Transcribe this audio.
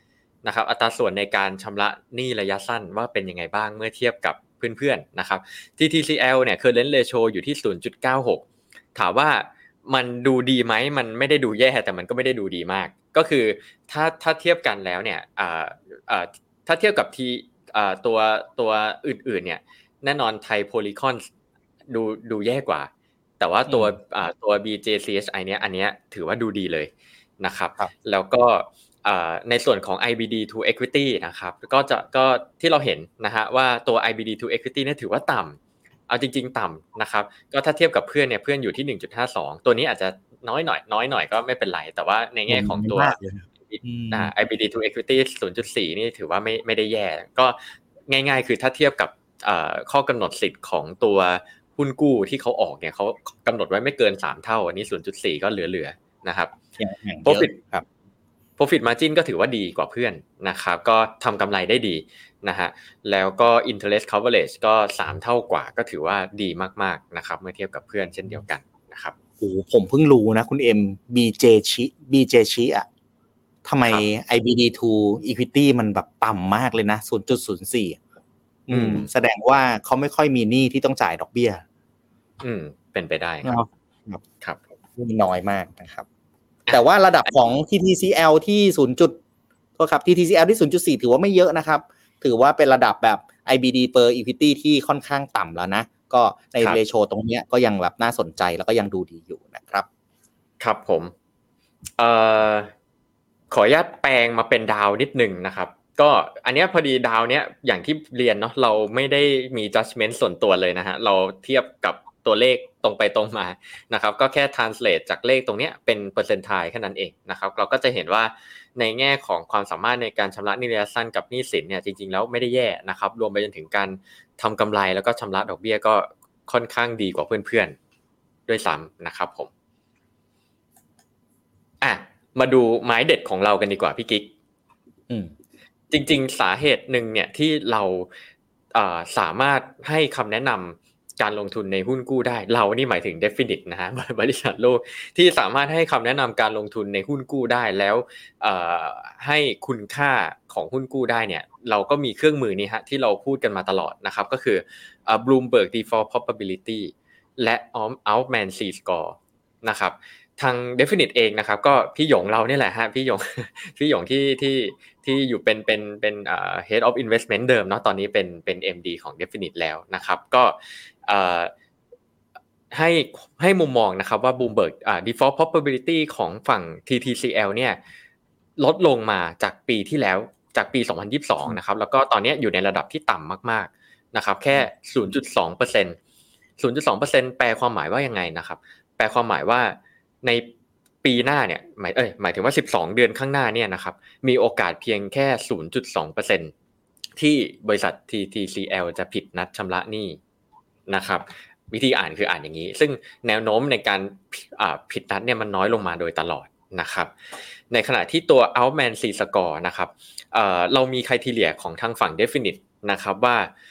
นะครับ อัตราส่วนในการชำระหนี้ระยะสั้นว่าเป็นยังไงบ้างเมื่อเทียบกับเพื่อนๆนะครับ TTCL เนี่ย current ratio อยู่ที่ 0.96 ถามว่า มันดูดีไหมมันไม่ได้ดูแย่แต่มันก็ไม่ได้ดูดีมาก ก็คือถ้าถ้าเทียบกันแล้วเนี่ยอ่าอ่าถ้าเทียบกับทีอ่าตัวตัวอื่นๆเนี่ยแน่นอนไทยโพลีคอนดูดูแย่กว่า แต่ว่าตัวอ่าตัว BJCHI เนี้ยอันเนี้ยถือว่าดูดีเลยนะครับ แล้วก็ในส่วนของ IBD to equity นะครับก็จะก็ที่เราเห็นนะฮะว่าตัว IBD to equity เนี่ยถือว่าต่ำ เอาจริง ๆ ต่ำนะครับ ก็ถ้าเทียบกับเพื่อนเนี่ยเพื่อนอยู่ที่ 1.52 ตัวนี้อาจจะน้อยหน่อย น้อยหน่อยก็ไม่เป็นไร แต่ว่าในแง่ของตัว IBD to equity 0.4 นี่ถือว่าไม่ไม่ได้แย่ ก็ง่าย ๆ คือถ้าเทียบกับข้อกำหนดสิทธิ์ของตัวหุ้นกู้ที่เขาออกเนี่ยเขากำหนดไว้ไม่เกิน 3 เท่า อันนี้ 0.4 ก็เหลือๆนะครับ profit ครับ profit margin ก็ถือว่าดีกว่าเพื่อนนะครับก็ทำกำไรได้ดีนะฮะแล้วก็ interest coverage ก็ 3 เท่ากว่าก็ถือว่าดีมากๆนะครับเมื่อเทียบกับเพื่อนเช่นเดียวกันนะครับโอ้ผมเพิ่งรู้นะคุณเอ็ม BJ ชิ BJ ชิอะทำไม IBD2 equity มันแบบต่ำมากเลยนะ 0.04 อืม แสดงว่าเขาไม่ค่อยมีหนี้ที่ต้องจ่ายดอกเบี้ย อืม เป็นไปได้ครับ ครับน้อยมากนะครับ แต่ว่าระดับของ TTCL ที่ 0. จุดโทษครับ TTCL ที่0.4ถือว่าไม่เยอะนะครับ ถือว่าเป็นระดับแบบ IBD per equity ที่ค่อนข้างต่ำแล้วนะ ก็ในเรโชตรงเนี้ยก็ยังแบบน่าสนใจแล้วก็ยังดูดีอยู่นะครับ ครับผมเอ่อขออนุญาตแปลงมาเป็นดาวนิดหนึ่งนะครับ ก็อันนี้พอดีดาวเนี้ยอย่างที่เรียนเนาะเราไม่ได้มี judgment ส่วนตัวเลยนะฮะเราเทียบกับ ตัวเลขตรงไปตรงมานะครับก็แค่ translate จากเลขตรงเนี้ยเป็นเปอร์เซ็นต์ไทยแค่นั้นเองนะครับเราก็จะเห็นว่าในแง่ของความสามารถในการชำระหนี้ระยะสั้นกับหนี้สินเนี่ยจริงๆแล้วไม่ได้แย่นะครับรวมไปจนถึงการทำกำไรแล้วก็ชำระดอกเบี้ยก็ค่อนข้างดีกว่าเพื่อนๆด้วยซ้ำนะครับผมอะมาดูไม้เด็ดของเรากันดีกว่าพี่กิ๊กจริง ๆ สาเหตุหนึ่งเนี่ยที่เราสามารถให้คำแนะนำ การลงทุนในหุ้นกู้ได้ เรานี่หมายถึง d e f i n i t นะฮะบริษัทโลกที่สามารถให้คำแนะนำการลงทุนในหุ้นกู้ได้แล้วให้คุณค่าของหุ้นกู้ได้เนี่ยเราก็มีเครื่องมือนี้ฮะที่เราพูดกันมาตลอดนะครับก็คือ Bloomberg Default Probability และ Altman C Score นะครับทาง Definite เองนะครับก็พี่หยงเราเนี่ยแหละฮะพี่หยงพี่หยงที่ที่ที่อยู่เป็นเป็นเป็นเอ่อ head of investment เดิมเนาะตอนนี้เป็นเป็น MD ของ Definite แล้วนะครับ ก็ ให้ให้มุมมองนะครับว่า Bloomberg default probability ของฝั่ง TTCL เนี่ยลดลงมาจากปีที่แล้วจากปี 2022 นะครับ แล้วก็ตอนนี้อยู่ในระดับที่ต่ำมากๆนะครับ แค่ 0.2% 0.2%แปลความหมายว่ายังไงนะครับ แปลความหมายว่าในปีหน้าเนี่ยหมายเอ้ยหมายถึงว่า 12 เดือนข้างหน้าเนี่ยนะครับ มีโอกาสเพียงแค่ 0.2%ที่บริษัท TTCL จะผิดนัดชำระหนี้ นะครับ วิธีอ่านคืออ่านอย่างนี้ ซึ่งแนวโน้มในการผิดนัดเนี่ยมันน้อยลงมาโดยตลอดนะครับ ในขณะที่ตัว Outman C score นะครับเรามีคุณทีเลียของทางฝั่ง Definite นะครับว่า